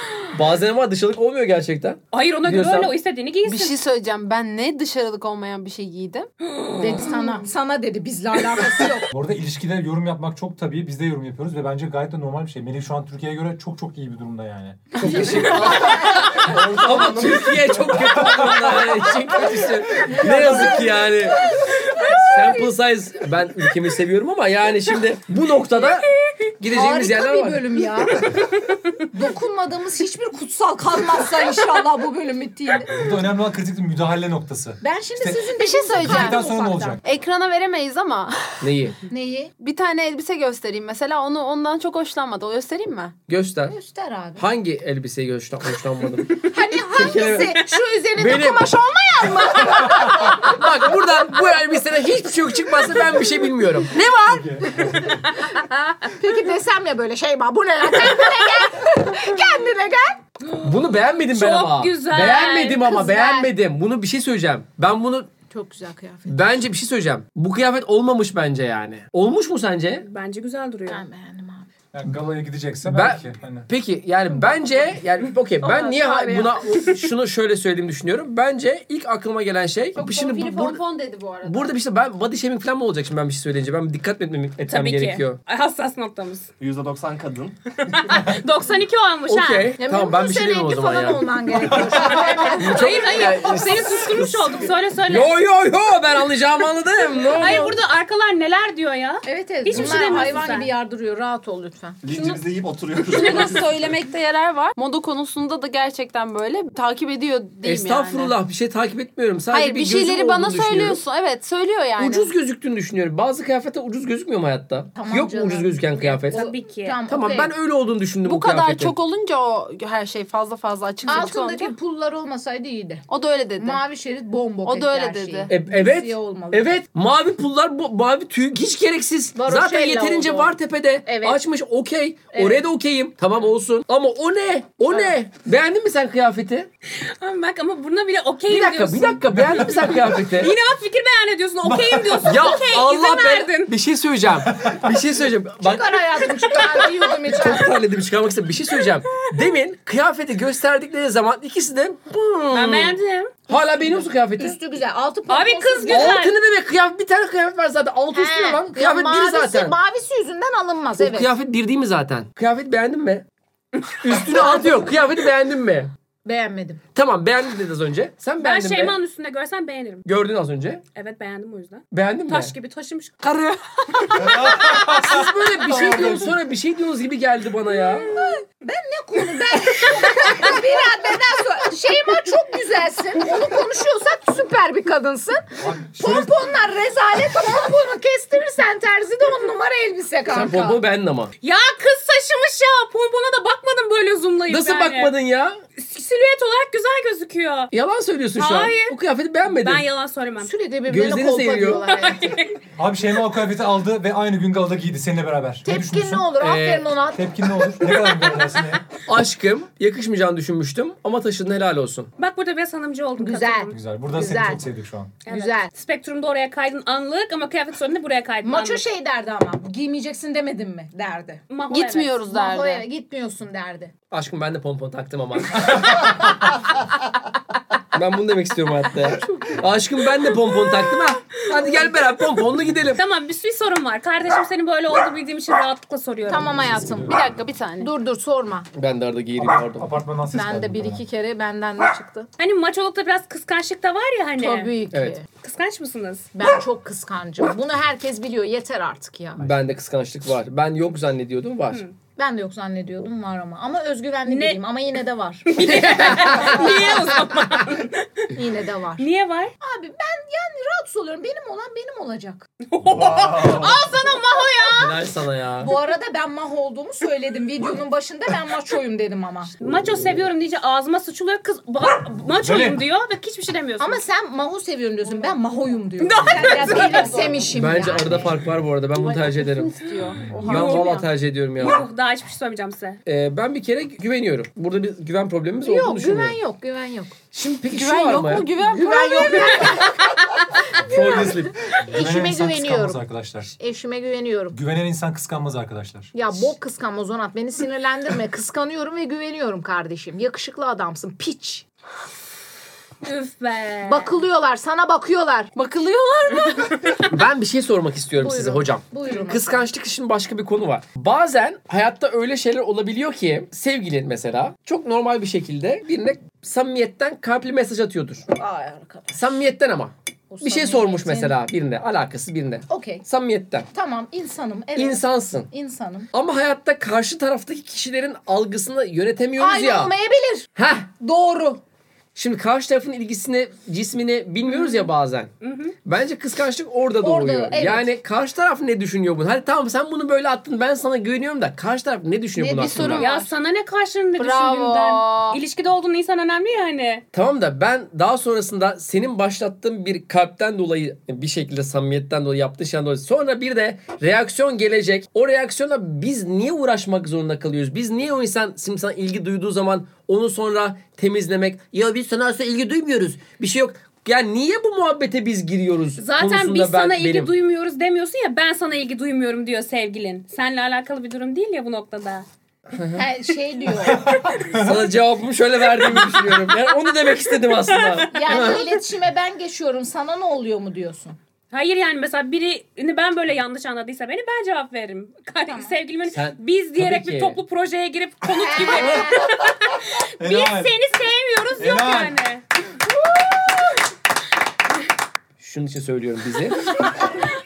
Bazen ama dışarılık olmuyor gerçekten. Hayır ona göre Diyorsam- öyle o istediğini giysin. Bir şey söyleyeceğim. Ben ne dışarılık olmayan bir şey giydim. Dedi sana. Sana dedi bizle alakası yok. Bu arada ilişkide yorum yapmak çok tabii. Biz de yorum yapıyoruz ve bence gayet de normal bir şey. Melih şu an Türkiye'ye göre çok çok iyi bir durumda yani. Ama Türkiye çok kötü durumda. Yani işin kötüsü. Ne yazık ki yani. Sample size ben ülkemi seviyorum ama yani şimdi bu noktada gideceğimiz Harika yerler bir var. bölüm ya. Dokunmadığımız hiçbir kutsal kalmazsa inşallah bu bölüm bittiğinde. Burada önemli olan kritik müdahale noktası. Ben şimdi İşte sizin bir şey dediğinize söyleyeceğim. kaydım Bittikten sonra ne ufaktan. olacak? Ekrana veremeyiz ama Neyi? Neyi? bir tane elbise göstereyim mesela. Onu ondan çok hoşlanmadı. O göstereyim mi? Göster. Göster abi. Hangi elbiseyi göster hoşlanmadım? Hani hangisi? Şu üzerinde Benim. kumaş olmayan mı? Bak buradan bu elbisede hiçbir şey yok çıkmazsa ben bir şey bilmiyorum. Ne var? Peki desem ya böyle şey bu ne lan? Kendine gel. Kendine gel. Bunu beğenmedim ben Çok ama. güzel. Beğenmedim ama Kız ver. beğenmedim. Bunu bir şey söyleyeceğim. Ben bunu Çok güzel kıyafet. bence bir şey söyleyeceğim. Bu kıyafet olmamış bence yani. Olmuş mu sence? Bence güzel duruyor. Ben beğendim abi. Yani galaya gidecekse Ben- belki. Hani. Peki yani bence yani okey ben Aa, niye ha- var ya. buna şunu şöyle söylediğimi düşünüyorum. Bence ilk aklıma gelen şey Çok şimdi konfili bu- bur- fonfon dedi bu arada. burada bir işte ben body shaming falan mı olacak şimdi ben bir şey söyleyince ben dikkat etmem etmem Tabii gerekiyor. ki. Hassas noktamız. %90 kadın. 92 olmuş ha. Okey. Ya Tamam ben bir şey demiyorum o renkli zaman falan ya. olman gerekiyor. Yani Hayır hayır. Seni susturmuş olduk. Söyle söyle. Yo yo yo ben anlayacağımı anladım. Ne oldu? Hayır burada arkalar neler diyor ya. evet evet. Hiçbir şey Bunlar demiyorsun hayvan sen. gibi yardırıyor. Rahat ol lütfen. Lincimizi yiyip oturuyoruz. Bunu söylemekte yarar var. Moda konusunda da gerçekten böyle takip ediyor değil Estağfurullah bir şey takip etmiyorum. Sadece Hayır bir, gözüm şeyleri olduğunu bana düşünüyorum. söylüyorsun. Evet söylüyor yani. Ucuz gözüktüğünü düşünüyorum. Bazı kıyafetler ucuz gözükmüyor mu hayatta? Tamam Yok canım. mu ucuz gözüken kıyafet? Tabii ki. Tamam okey. ben öyle olduğunu düşündüm bu, bu kadar kıyafetin. çok olunca o her şey fazla fazla açık saçık olunca. Altındaki pullar olmasaydı iyiydi. O da öyle dedi. Mavi şerit bombok O etti da öyle her şeyi. dedi. E, evet. Siyah olmalı. Evet. Mavi pullar, bu, mavi tüy hiç gereksiz. Varoşella Zaten yeterince oldu. var tepede. Evet. Açmış okey. Evet. Oraya da okeyim. Tamam olsun. Ama o ne? O ne? Beğendin mi sen kıyafeti? Ama bak ama buna bile okeyim Bir dakika, diyorsun. bir dakika. Beğendin mi sen kıyafeti? Yine bak fikir beyan ediyorsun. Okeyim diyorsun. ya Okey Allah izin ben verdin. bir şey söyleyeceğim. Bir şey söyleyeceğim. Bak Çıkar hayatım çıkar diyordum hiç. çok terledim çıkarmak istedim. Bir şey söyleyeceğim. Demin kıyafeti gösterdikleri zaman ikisi de hmm, Ben beğendim. hala beğeniyor musun kıyafeti? Üstü güzel. Altı Abi pantolonsuz kız güzel. Altını bebek kıyafet bir tane kıyafet var zaten. Altı üstü ne He, lan? Kıyafet bir mavisi- zaten. Mavisi yüzünden alınmaz O evet. Kıyafet bir değil mi zaten? Kıyafet beğendin mi? Üstüne altı yok. Kıyafeti beğendin mi? Beğenmedim. Tamam beğendin dedin az önce. Sen Ben beğendin mi? Şeyma'nın üstünde görsem beğenirim. Gördün az önce. Evet beğendim o yüzden. Beğendin mi? Taş gibi taşımış. Karı. Siz böyle bir şey diyorsunuz sonra bir şey diyorsunuz gibi geldi bana ya. Konu ben. Biraz benden sonra. Şeyma çok güzelsin. Onu konuşuyorsak süper bir kadınsın. Abi şöyle- Pomponlar rezalet. Pomponu kestirirsen terzide on numara elbise kanka. Sen pomponu beğendin ama. Ya kız şey taşımış ya. Pompona da bakmadım böyle zoomlayıp Nasıl yani. bakmadın ya? Silüet olarak güzel gözüküyor. Yalan söylüyorsun şu an. Hayır. O kıyafeti beğenmedin. Ben yalan söylemem. Sürekli birbirlerine Gözlerini kolpa seyiriyor. diyorlar. evet. Abi Şeyma o kıyafeti aldı ve aynı gün galada giydi seninle beraber. Ne Tepkin düşünüyorsun? ne olur? Aferin Ee, ona. Tepkin ne olur? Ne kadar bir edersin? ya? Aşkım yakışmayacağını düşünmüştüm ama taşıdın helal olsun. Bak burada biraz hanımcı oldum. Güzel. katıldım. Güzel. Buradan Güzel. seni çok sevdik şu an. Güzel. Spektrumda oraya kaydın anlık ama kıyafet sorununda buraya kaydın Maço anlık. şey derdi ama. Giymeyeceksin demedim mi? Derdi. Maho, evet. Gitmiyoruz Maho eve derdi. gitmiyorsun derdi. Aşkım ben de pompon taktım ama. ben bunu demek istiyorum hatta. Aşkım ben de pompon taktım ha. Hadi gel beraber pomponla gidelim. Tamam bir, bir sorun var. Kardeşim senin böyle oldu bildiğim için rahatlıkla soruyorum. Tamam hayatım. Bir dakika bir tane. Dur dur sorma. Ben de arada giyireyim pardon. Apartmandan ses Ben de geldi bir bana. iki kere benden de çıktı. Hani maçolukta biraz kıskançlık da var ya hani. Tabii ki. Evet. Kıskanç mısınız? Ben çok kıskancım. Bunu herkes biliyor. Yeter artık ya. Ben de kıskançlık var. Ben yok zannediyordum var. Ben de yok zannediyordum var ama. Ama özgüvenli Ne? biriyim ama yine de var. Niye o zaman? yine de var. Niye var? Abi ben yani rahatsız oluyorum. Benim olan benim olacak. Helal sana ya. Bu arada ben mah olduğumu söyledim. Videonun başında ben maçoyum dedim ama. Maço seviyorum deyince ağzıma sıçılıyor kız ba- maçoyum Böyle. diyor ve hiçbir şey demiyorsun. Ama sen maho seviyorum diyorsun. Ben mahoyum diyorum. Ben biraz benimsemişim Bence yani. arada fark var bu arada. Ben bunu tercih ederim. istiyor. Ben valla tercih ediyorum ya. Yok, daha hiçbir şey söylemeyeceğim size. Ee, ben bir kere güveniyorum. Burada bir güven problemimiz olduğunu Yok güven düşünüyorum. yok güven yok. Şimdi peki şu Güven var yok mı? mu? Güven, Güven yok. Fall asleep. Güvenen Eşime insan güveniyorum. kıskanmaz arkadaşlar. Eşime güveniyorum. Güvenen insan kıskanmaz arkadaşlar. Ya bok kıskanma Zonat beni sinirlendirme. Kıskanıyorum ve güveniyorum kardeşim. Yakışıklı adamsın piç. Üf be. Bakılıyorlar sana bakıyorlar. Bakılıyorlar. Ben bir şey sormak istiyorum size Buyurun. hocam. Buyurun. Kıskançlık için başka bir konu var. Bazen hayatta öyle şeyler olabiliyor ki sevgilin mesela çok normal bir şekilde birine samimiyetten kalpli mesaj atıyordur. Ay arkadaş. Samimiyetten ama. o Bir şey samimiyetin- sormuş mesela birine alakası birine. Okey. Samimiyetten. Tamam insanım evet. İnsansın. İnsanım. Ama hayatta karşı taraftaki kişilerin algısını yönetemiyoruz Aynı ya. olmayabilir. Heh. Doğru. Şimdi karşı tarafın ilgisini, cismini bilmiyoruz ya bazen. Bence kıskançlık orada Orada, doğuyor. evet. Yani karşı taraf ne düşünüyor bunu? Hadi tamam sen bunu böyle attın ben sana güveniyorum da karşı taraf ne düşünüyor Ne bunu bir aslında? sorun Ya sana ne karşılığında Bravo. düşündüğünden. İlişkide olduğun insan önemli hani. yani. Tamam da ben daha sonrasında senin başlattığın bir kalpten dolayı bir şekilde samimiyetten dolayı yaptığın şeyden dolayı sonra bir de reaksiyon gelecek. O reaksiyonla biz niye uğraşmak zorunda kalıyoruz? Biz niye o insan şimdi sana ilgi duyduğu zaman onu sonra temizlemek. Ya biz sana aslında ilgi duymuyoruz. Bir şey yok. Yani niye bu muhabbete biz giriyoruz? Zaten konusunda biz ben- sana ilgi benim. duymuyoruz demiyorsun ya ben sana ilgi duymuyorum diyor sevgilin. Seninle alakalı bir durum değil ya bu noktada. Her şey diyor. Sana cevabımı şöyle verdiğimi düşünüyorum. Yani onu demek istedim aslında. Yani iletişime ben geçiyorum. Sana ne oluyor mu diyorsun? Hayır yani mesela birini ben böyle yanlış anladıysa beni ben cevap veririm. Sevgilimin Sen- biz diyerek Tabii ki. bir toplu projeye girip konuk gibi biz Helal. seni sevmiyoruz yok Helal. yani. Şunun için söylüyorum bizi.